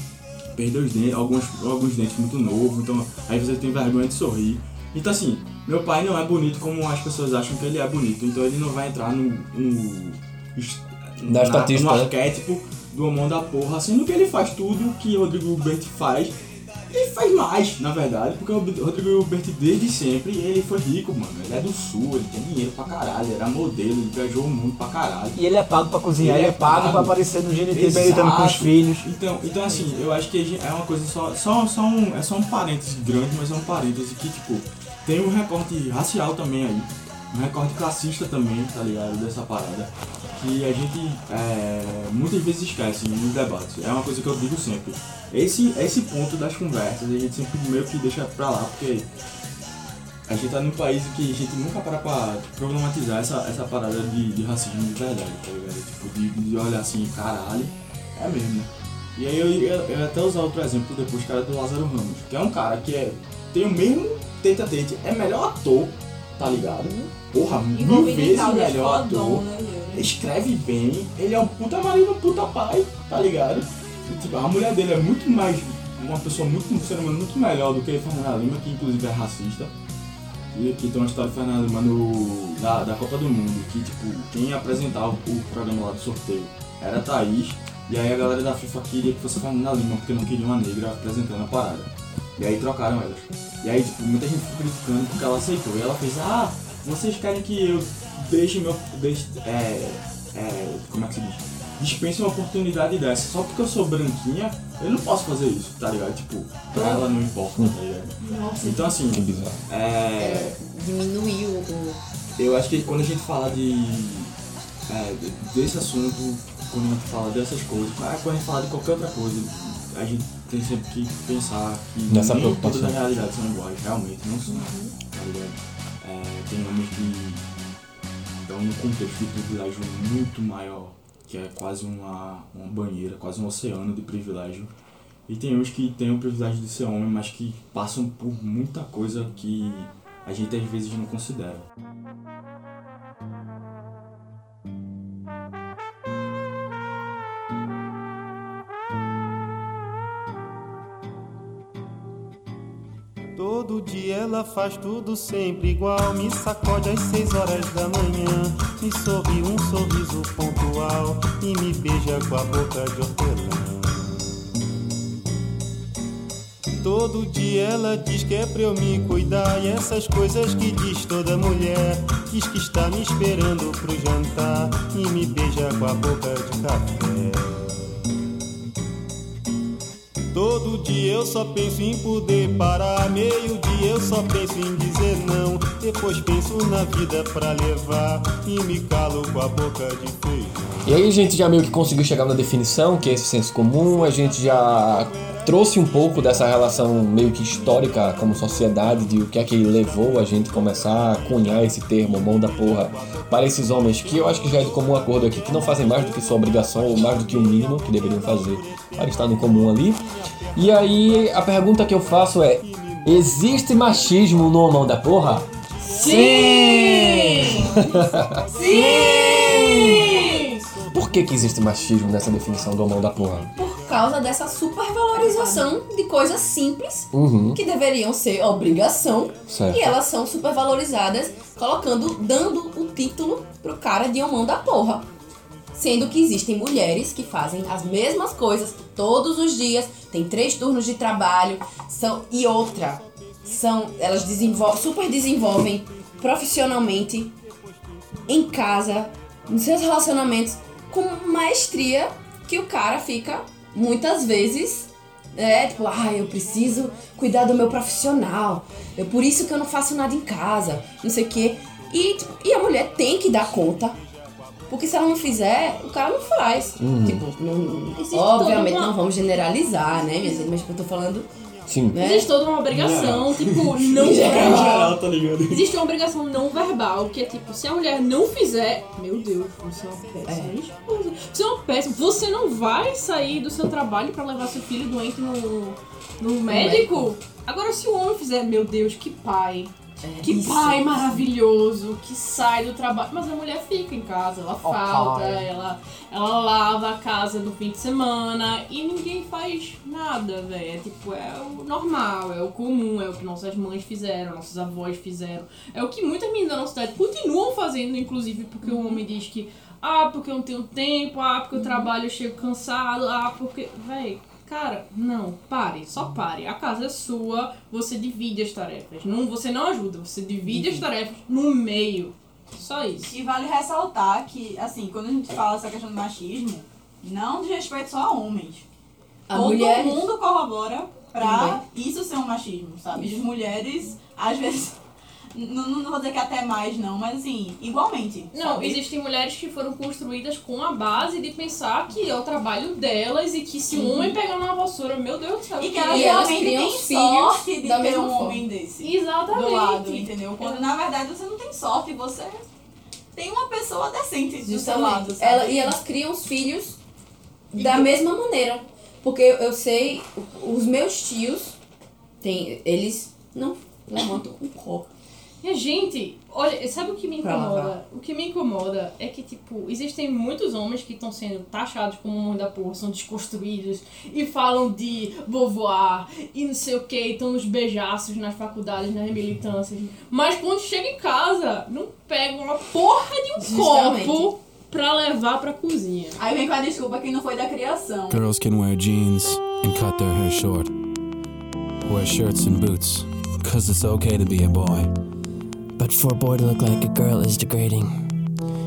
perdeu os dentes, alguns, alguns dentes muito novo, então aí você tem vergonha de sorrir. Então assim, meu pai não é bonito como as pessoas acham que ele é bonito, então ele não vai entrar no. no Na no né? arquétipo do homão da porra, sendo que ele faz tudo que o Rodrigo Hilbert faz. Ele faz mais, na verdade, porque o Rodrigo Hilbert desde sempre, ele foi rico, mano. Ele é do sul, ele tem dinheiro pra caralho, ele era modelo, ele viajou o mundo pra caralho. E ele é pago pra cozinhar, Ele ele, é é pago, pago. pra aparecer no GNT meditando com os filhos. Então, então assim, eu acho que é uma coisa só, só, só um, é só um parêntese grande, mas é um parêntese que, tipo, tem um recorte racial também aí, um recorte classista também, tá ligado, dessa parada, que a gente é, muitas vezes esquece nos debates, é uma coisa que eu digo sempre. Esse, esse ponto das conversas, a gente sempre meio que deixa pra lá, porque a gente tá num país que a gente nunca para pra problematizar essa, essa parada de, de racismo de verdade, tá ligado? Tipo, de, de olhar assim, caralho, é mesmo, né? E aí eu, eu, eu ia até usar outro exemplo depois, cara, do Lázaro Ramos, que é um cara que é, tem o mesmo tete a tete, é melhor ator, tá ligado? Porra, mil vezes melhor ator né, escreve bem, ele é um puta marido, um puta pai, tá ligado? E, tipo, a mulher dele é muito mais, uma pessoa muito, um ser humano muito melhor do que Fernanda Lima, que inclusive é racista. E aqui tem uma história de Fernanda Lima no, da, da Copa do Mundo, que tipo, quem apresentava o programa lá do sorteio era a Thaís, e aí a galera da FIFA queria que fosse Fernanda Lima, porque não queria uma negra apresentando a parada. E aí trocaram elas. E aí, tipo, muita gente ficou criticando porque ela aceitou. E ela fez, ah, vocês querem que eu deixe meu. Deixe, é, é, como é que se diz? dispensa uma oportunidade dessa. Só porque eu sou branquinha, eu não posso fazer isso, tá ligado? Tipo, pra ela não importa, tá ligado? Então assim, Que bizarro. é, Diminuiu o. eu acho que quando a gente fala de, é, de- desse assunto, quando a gente fala dessas coisas, mas quando a gente fala de qualquer outra coisa, a gente tem sempre que pensar que Nessa nem preocupação. todas as realidades são iguais, realmente, não são. Tá ligado? É, tem homens que dão um contexto de privilégio muito maior, que é quase uma, uma banheira, quase um oceano de privilégio. E tem uns que têm o privilégio de ser homem, mas que passam por muita coisa que a gente às vezes não considera. Todo dia ela faz tudo sempre igual. Me sacode às seis horas da manhã. Me sorri um sorriso pontual. E me beija com a boca de hortelã. Todo dia ela diz que é pra eu me cuidar. E essas coisas que diz toda mulher. Diz que está me esperando pro jantar. E me beija com a boca de café. Todo dia eu só penso em poder parar. Meio dia eu só penso em dizer não. Depois penso na vida pra levar. E me calo com a boca de feijão. E aí a gente já meio que conseguiu chegar na definição, que é esse senso comum, a gente já trouxe um pouco dessa relação meio que histórica como sociedade, de o que é que levou a gente começar a cunhar esse termo, mão da porra, para esses homens que eu acho que já é de comum acordo aqui, que não fazem mais do que sua obrigação, ou mais do que o mínimo que deveriam fazer para estar no comum ali. E aí a pergunta que eu faço é, existe machismo no mão da porra? Sim! Sim! Por que, que existe machismo nessa definição do mão da porra? Causa dessa supervalorização de coisas simples Uhum, que deveriam ser obrigação certo. e elas são supervalorizadas, colocando, dando o título pro cara de homão da porra. Sendo que existem mulheres que fazem as mesmas coisas todos os dias, tem três turnos de trabalho, são e outra, são elas desenvol super desenvolvem profissionalmente em casa, nos seus relacionamentos com maestria que o cara fica muitas vezes é, tipo, ah, eu preciso cuidar do meu profissional. É por isso que eu não faço nada em casa, não sei o quê. E, tipo, e a mulher tem que dar conta. Porque se ela não fizer, o cara não faz. Tipo, não- obviamente uma- não vamos generalizar, né, minha gente? Mas tipo, eu tô falando, Sim. né? Existe toda uma obrigação, tipo, não Em geral. verbal. tá ligado? Existe uma obrigação não verbal, que é tipo, se a mulher não fizer, meu Deus, você é uma péssima esposa. Você é uma péssima. Você não vai sair do seu trabalho pra levar seu filho doente no, no médico? Agora, se o homem fizer, meu Deus, que pai. Que isso. pai maravilhoso, que sai do trabalho. Mas a mulher fica em casa, ela falta, pai. ela, ela lava a casa no fim de semana e ninguém faz nada, velho. É tipo, é o normal, é o comum, é o que nossas mães fizeram, nossos avós fizeram. É o que muitas meninas da nossa cidade continuam fazendo, inclusive, porque o homem diz que, ah, porque eu não tenho tempo, ah, porque eu trabalho, eu chego cansado, ah, porque. Véi, cara, não, pare, só pare. A casa é sua, você divide as tarefas. Não, você não ajuda, você divide as tarefas no meio. Só isso. E vale ressaltar que, assim, quando a gente fala essa questão do machismo, não diz respeito só a homens. A Todo mulher mundo corrobora pra isso ser um machismo, sabe? As mulheres, às vezes, não, não vou dizer que até mais não, mas assim, igualmente. Não, sabe? existem mulheres que foram construídas com a base de pensar que é o trabalho delas e que se um homem pegar uma vassoura, meu Deus do céu, E que que elas E realmente têm sorte de ter um forma. homem desse. Exatamente. do lado, entendeu? Quando na verdade você não tem sorte, você tem uma pessoa decente do seu lado, sabe? Ela, e elas criam os filhos da mesma maneira. Porque eu, eu sei, os meus tios, tem, eles não levantam um copo. E a gente, olha, sabe o que me incomoda? O que me incomoda é que, tipo, existem muitos homens que estão sendo taxados como mãe da porra, são desconstruídos e falam de voar e não sei o que, estão nos beijaços nas faculdades, nas militâncias. Mas quando chega em casa, não pegam uma porra de um Justamente. copo pra levar pra cozinha. Aí vem com a desculpa que não foi da criação. Girls can wear jeans and cut their hair short. Wear shirts and boots, cause it's okay to be a boy. But for a boy to look like a girl is degrading.